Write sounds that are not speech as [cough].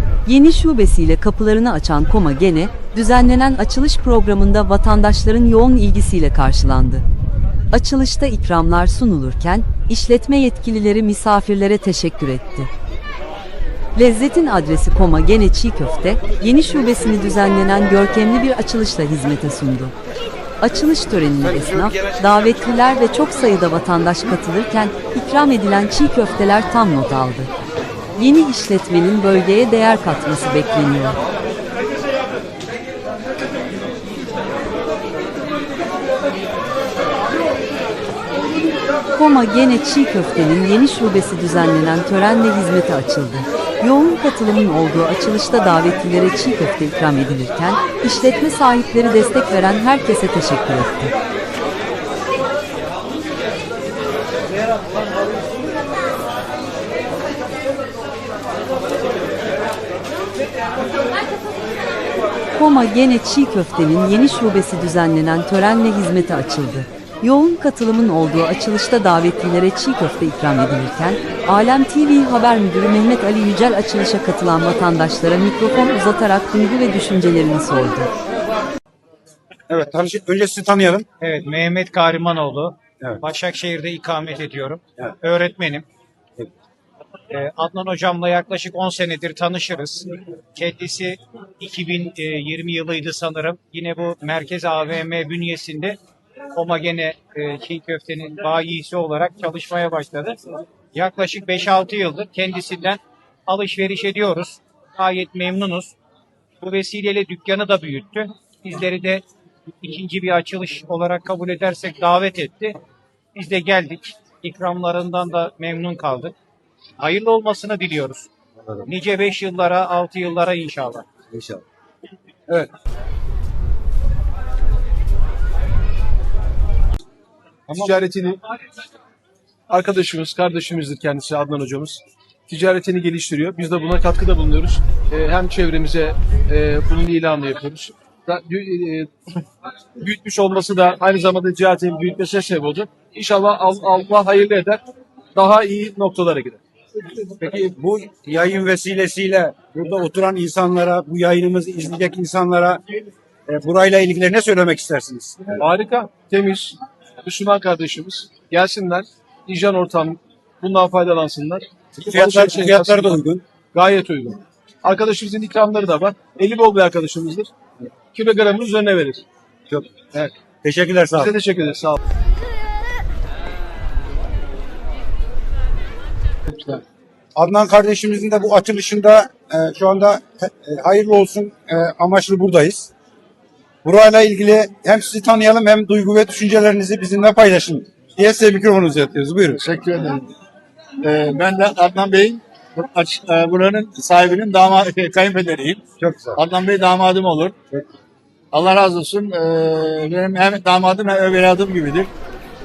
Yeni şubesiyle kapılarını açan Koma Gene, düzenlenen açılış programında vatandaşların yoğun ilgisiyle karşılandı. Açılışta ikramlar sunulurken, işletme yetkilileri misafirlere teşekkür etti. Lezzetin adresi Koma Gene Çiğ Köfte, yeni şubesini düzenlenen görkemli bir açılışla hizmete sundu. Açılış törenine esnaf, davetliler ve çok sayıda vatandaş katılırken ikram edilen çiğ köfteler tam not aldı. Yeni işletmenin bölgeye değer katması bekleniyor. Koma Gene Çiğ Köfte'nin yeni şubesi düzenlenen törenle hizmete açıldı. Yoğun katılımın olduğu açılışta davetlilere çiğ köfte ikram edilirken, işletme sahipleri destek veren herkese teşekkür etti. Koma Gene Çiğ Köfte'nin yeni şubesi düzenlenen törenle hizmete açıldı. Yoğun katılımın olduğu açılışta davetlilere çiğ köfte ikram edilirken, Alem TV Haber Müdürü Mehmet Ali Yücel açılışa katılan vatandaşlara mikrofon uzatarak duygu ve düşüncelerini sordu. Evet, tanış önce sizi tanıyalım. Evet, Mehmet Kahrimanoğlu. Evet. Başakşehir'de ikamet ediyorum. Evet. Öğretmenim. Evet. Ee, Adnan hocamla yaklaşık 10 senedir tanışırız. Kendisi 2020 yılıydı sanırım. Yine bu Merkez AVM bünyesinde Homogene e, çiğ köftenin bayisi olarak çalışmaya başladı. Yaklaşık 5-6 yıldır kendisinden alışveriş ediyoruz. Gayet memnunuz. Bu vesileyle dükkanı da büyüttü. Bizleri de ikinci bir açılış olarak kabul edersek davet etti. Biz de geldik. İkramlarından da memnun kaldık. Hayırlı olmasını diliyoruz. Nice 5 yıllara, 6 yıllara inşallah. İnşallah. Evet. Ticaretini arkadaşımız, kardeşimizdir kendisi Adnan hocamız. Ticaretini geliştiriyor. Biz de buna katkıda bulunuyoruz. Ee, hem çevremize e, bunun ilanını yapıyoruz. Da, e, [laughs] büyütmüş olması da aynı zamanda ticaretin büyütmesine sebep olacak. İnşallah Al- Allah hayırlı eder. Daha iyi noktalara gider. Peki bu yayın vesilesiyle burada oturan insanlara, bu yayınımızı izleyecek insanlara e, burayla ilgili ne söylemek istersiniz? Harika, temiz, Müslüman kardeşimiz. Gelsinler, hijyen ortam, bundan faydalansınlar. Fiyatlar, Alışveriş fiyatlar da uygun. Gayet uygun. Arkadaşımızın ikramları da var. Eli bol bir arkadaşımızdır. Kilogramın üzerine verir. Çok. Evet. Teşekkürler, sağ olun. Size teşekkür ederiz. Sağ olun. Adnan kardeşimizin de bu açılışında e, şu anda e, hayırlı olsun e, amaçlı buradayız. Burayla ilgili hem sizi tanıyalım hem duygu ve düşüncelerinizi bizimle paylaşın diye size mikrofonu uzatıyoruz. Buyurun. Teşekkür ederim. Ee, ben de Adnan Bey'in e, buranın sahibinin damat [laughs] kayınpederiyim. Çok güzel. Adnan Bey damadım olur. Allah razı olsun. Ee, benim hem damadım hem evladım gibidir.